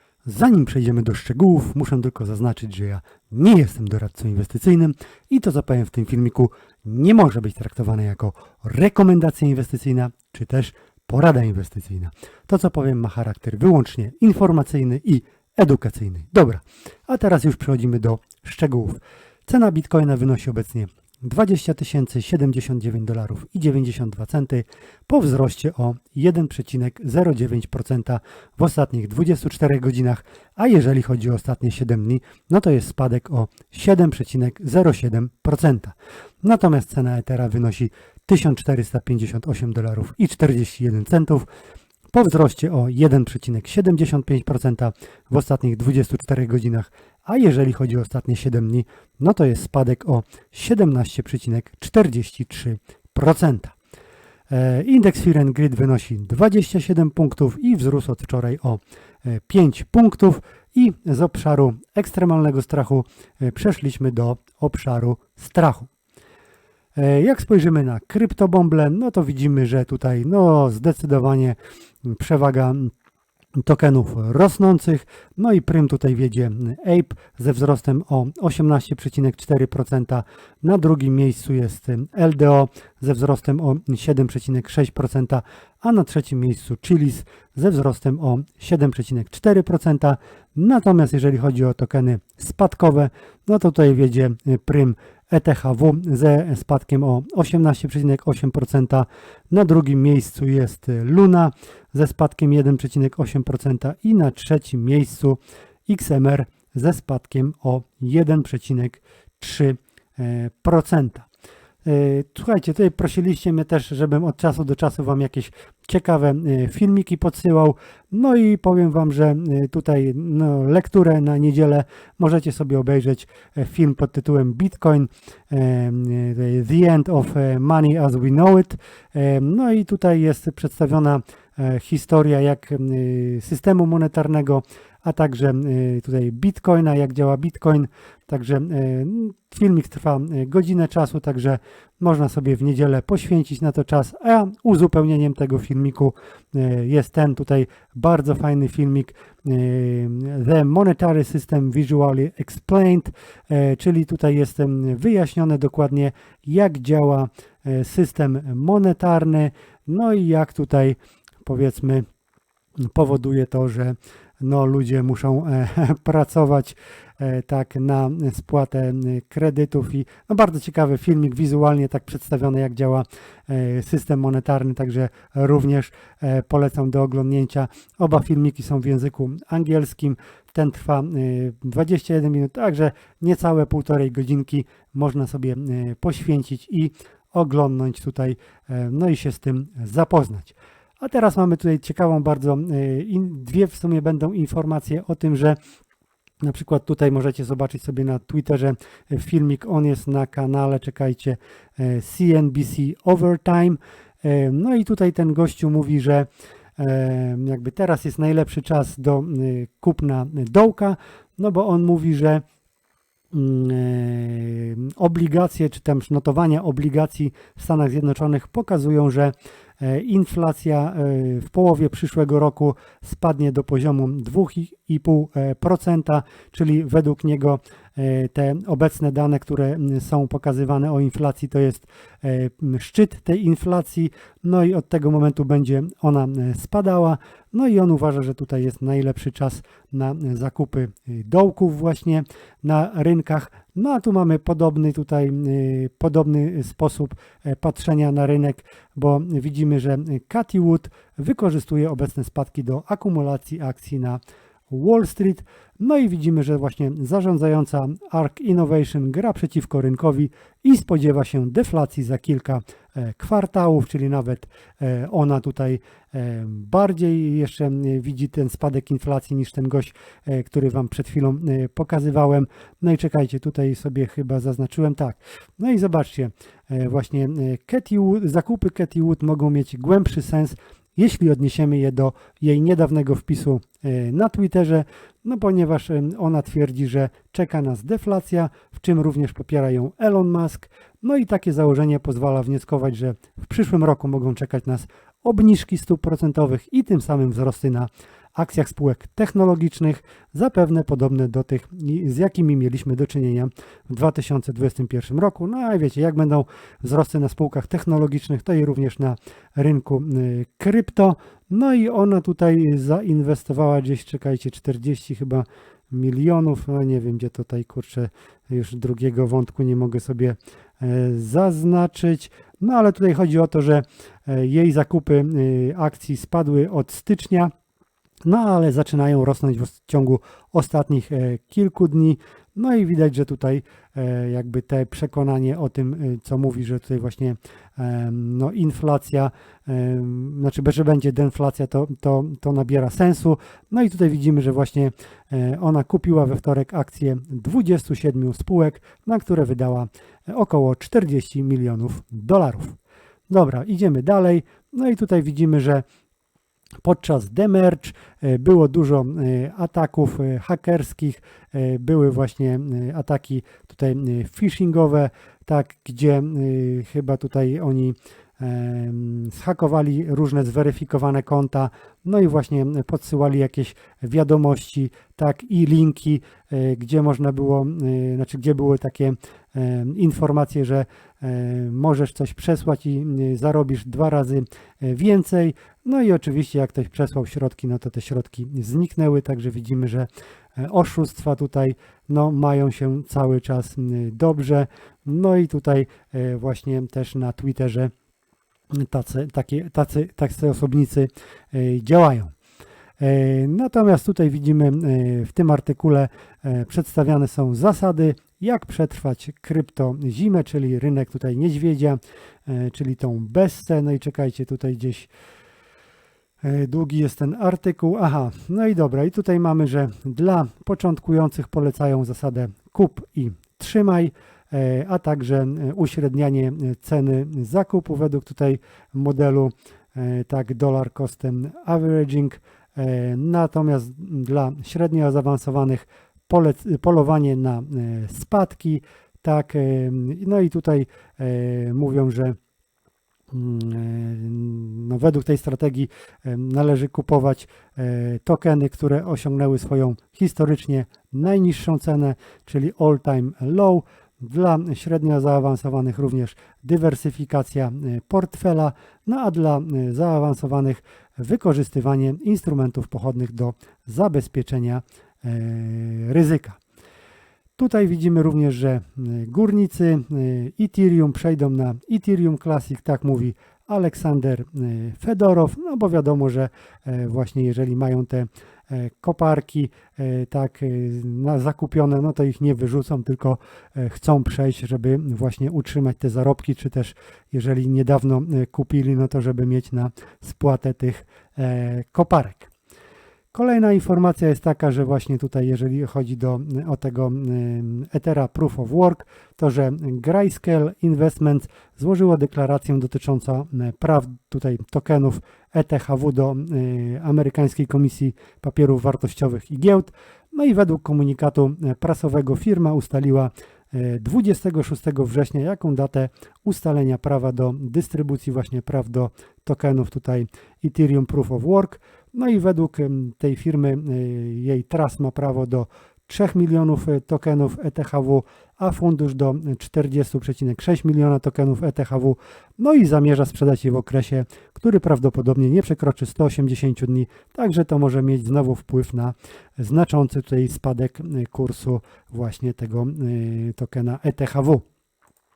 Zanim przejdziemy do szczegółów, muszę tylko zaznaczyć, że ja nie jestem doradcą inwestycyjnym i to, co powiem w tym filmiku, nie może być traktowane jako rekomendacja inwestycyjna czy też porada inwestycyjna. To, co powiem, ma charakter wyłącznie informacyjny i edukacyjny. Dobra, a teraz już przechodzimy do szczegółów. Cena bitcoina wynosi obecnie 20 079 dolarów i 92 centy po wzroście o 1,09% w ostatnich 24 godzinach, a jeżeli chodzi o ostatnie 7 dni, no to jest spadek o 7,07%. Natomiast cena Ethera wynosi 1458 dolarów i 41 centów po wzroście o 1,75% w ostatnich 24 godzinach, a jeżeli chodzi o ostatnie 7 dni, no to jest spadek o 17,43%. E, Indeks Fear and Greed wynosi 27 punktów i wzrósł od wczoraj o e, 5 punktów i z obszaru ekstremalnego strachu e, przeszliśmy do obszaru strachu. E, Jak spojrzymy na kryptobomble, no to widzimy, że tutaj no zdecydowanie przewaga tokenów rosnących. No i prym tutaj wiedzie Ape ze wzrostem o 18,4%. Na drugim miejscu jest LDO ze wzrostem o 7,6%, a na trzecim miejscu Chilis ze wzrostem o 7,4%. Natomiast jeżeli chodzi o tokeny spadkowe, no to tutaj wiedzie prym ETHW ze spadkiem o 18,8%. Na drugim miejscu jest Luna ze spadkiem 1,8% i na trzecim miejscu XMR ze spadkiem o 1,3%. E, Słuchajcie, tutaj prosiliście mnie też, żebym od czasu do czasu Wam jakieś ciekawe e, filmiki podsyłał. No i powiem Wam, że e, tutaj no, lekturę na niedzielę możecie sobie obejrzeć film pod tytułem Bitcoin The End of Money as We Know It. No i tutaj jest przedstawiona historia jak systemu monetarnego, a także e, tutaj Bitcoina, jak działa Bitcoin. Także e, filmik trwa e, godzinę czasu, także można sobie w niedzielę poświęcić na to czas, a uzupełnieniem tego filmiku jest ten tutaj bardzo fajny filmik The Monetary System Visually Explained, czyli tutaj jest wyjaśnione dokładnie jak działa system monetarny, no i jak tutaj powiedzmy powoduje to, że no, ludzie muszą e, pracować e, tak na spłatę e, kredytów i no, bardzo ciekawy filmik, wizualnie tak przedstawiony jak działa system monetarny, także również polecam do oglądnięcia. Oba filmiki są w języku angielskim, ten trwa e, 21 minut, także niecałe półtorej godzinki można sobie poświęcić i oglądnąć tutaj, no i się z tym zapoznać. A teraz mamy tutaj ciekawą bardzo, e, dwie w sumie będą informacje o tym, że na przykład tutaj możecie zobaczyć sobie na Twitterze e, filmik, on jest na kanale, czekajcie, CNBC Overtime. E, No i tutaj ten gościu mówi, że jakby teraz jest najlepszy czas do kupna dołka, no bo on mówi, że obligacje, czy tam notowania obligacji w Stanach Zjednoczonych pokazują, że e, inflacja e, w połowie przyszłego roku spadnie do poziomu 2,5%, czyli według niego e, te obecne dane, które mm, są pokazywane o inflacji, to jest e, szczyt tej inflacji, no i od tego momentu będzie ona e, spadała. No i on uważa, że tutaj jest najlepszy czas na e, zakupy e, dołków właśnie na rynkach. No a tu mamy podobny tutaj e, podobny sposób patrzenia na rynek, bo widzimy, że Cathy Wood wykorzystuje obecne spadki do akumulacji akcji na Wall Street. No i widzimy, że właśnie zarządzająca ARK Innovation gra przeciwko rynkowi i spodziewa się deflacji za kilka e, kwartałów, czyli nawet e, ona tutaj e, bardziej jeszcze widzi ten spadek inflacji niż ten gość, który Wam przed chwilą pokazywałem. No i czekajcie, tutaj sobie chyba zaznaczyłem tak. No i zobaczcie, właśnie e, Cathy Wood, zakupy Cathy Wood mogą mieć głębszy sens, jeśli odniesiemy je do jej niedawnego wpisu e, na Twitterze, no ponieważ e, ona twierdzi, że czeka nas deflacja, w czym również popiera ją Elon Musk. No i takie założenie pozwala wnioskować, że w przyszłym roku mogą czekać nas obniżki stóp procentowych i tym samym wzrosty na akcjach spółek technologicznych, zapewne podobne do tych, i- z jakimi mieliśmy do czynienia w 2021 roku. No a wiecie, jak będą wzrosty na spółkach technologicznych, to i również na rynku y, krypto. No i ona tutaj zainwestowała gdzieś, czekajcie, 40 chyba milionów, no nie wiem gdzie tutaj, kurczę, już drugiego wątku nie mogę sobie e, zaznaczyć. No ale tutaj chodzi o to, że e, jej zakupy y, akcji spadły od stycznia, no ale zaczynają rosnąć w ciągu ostatnich e, kilku dni. No i widać, że tutaj e, jakby te przekonanie o tym, e, co mówi, że tutaj właśnie no inflacja, znaczy, że będzie deflacja, to, to, to nabiera sensu. No i tutaj widzimy, że właśnie ona kupiła we wtorek akcje 27 spółek, na które wydała około 40 milionów dolarów. Dobra, idziemy dalej. No i tutaj widzimy, że Podczas demerge e, było dużo e, ataków e, hakerskich, były właśnie ataki tutaj phishingowe, tak, gdzie chyba tutaj oni zhakowali różne zweryfikowane konta, no i właśnie podsyłali jakieś wiadomości, tak, i linki, gdzie można było, znaczy gdzie były takie informacje, że możesz coś przesłać i e, zarobisz dwa razy e, więcej. No i oczywiście jak ktoś przesłał środki, no to te środki zniknęły, także widzimy, że e, oszustwa tutaj no, mają się cały czas dobrze. No i tutaj e, właśnie też na Twitterze tacy, takie, tacy, tacy osobnicy e, działają. E, Natomiast tutaj widzimy e, w tym artykule e, przedstawiane są zasady, jak przetrwać krypto zimę, czyli rynek tutaj niedźwiedzia, e, czyli tą bessę. No i czekajcie, tutaj gdzieś e, długi jest ten artykuł. Aha, no i dobra, i tutaj mamy, że dla początkujących polecają zasadę kup i trzymaj, e, a także uśrednianie ceny zakupu według tutaj modelu tak dollar costem averaging. Natomiast dla średnio zaawansowanych polowanie na e, spadki, tak, e, no i tutaj e, mówią, że mm, no według tej strategii należy kupować tokeny, które osiągnęły swoją historycznie najniższą cenę, czyli all time low. Dla średnio zaawansowanych również dywersyfikacja portfela, no a dla zaawansowanych wykorzystywanie instrumentów pochodnych do zabezpieczenia ryzyka. Tutaj widzimy również, że e, górnicy e, Ethereum przejdą na Ethereum Classic, tak mówi Aleksander e, Fedorow, no bo wiadomo, że e, właśnie jeżeli mają te e, koparki e, tak e, zakupione, no to ich nie wyrzucą, tylko e, chcą przejść, żeby właśnie utrzymać te zarobki, czy też jeżeli niedawno e, kupili, no to żeby mieć na spłatę tych e, koparek. Kolejna informacja jest taka, że właśnie tutaj, jeżeli chodzi do, o tego Ethera Proof of Work, to że Grayscale Investments złożyło deklarację dotyczącą e, praw tutaj tokenów ETHW do e, Amerykańskiej Komisji Papierów Wartościowych i Giełd. No i według komunikatu e, prasowego firma ustaliła e, 26 września jaką datę ustalenia prawa do dystrybucji właśnie praw do tokenów tutaj Ethereum Proof of Work. No i według tej firmy e, jej trust ma prawo do 3 milionów e, tokenów ETHW, a fundusz do 40,6 miliona tokenów ETHW. No i zamierza sprzedać je w okresie, który prawdopodobnie nie przekroczy 180 dni, także to może mieć znowu wpływ na znaczący tutaj spadek e, kursu właśnie tego tokena ETHW.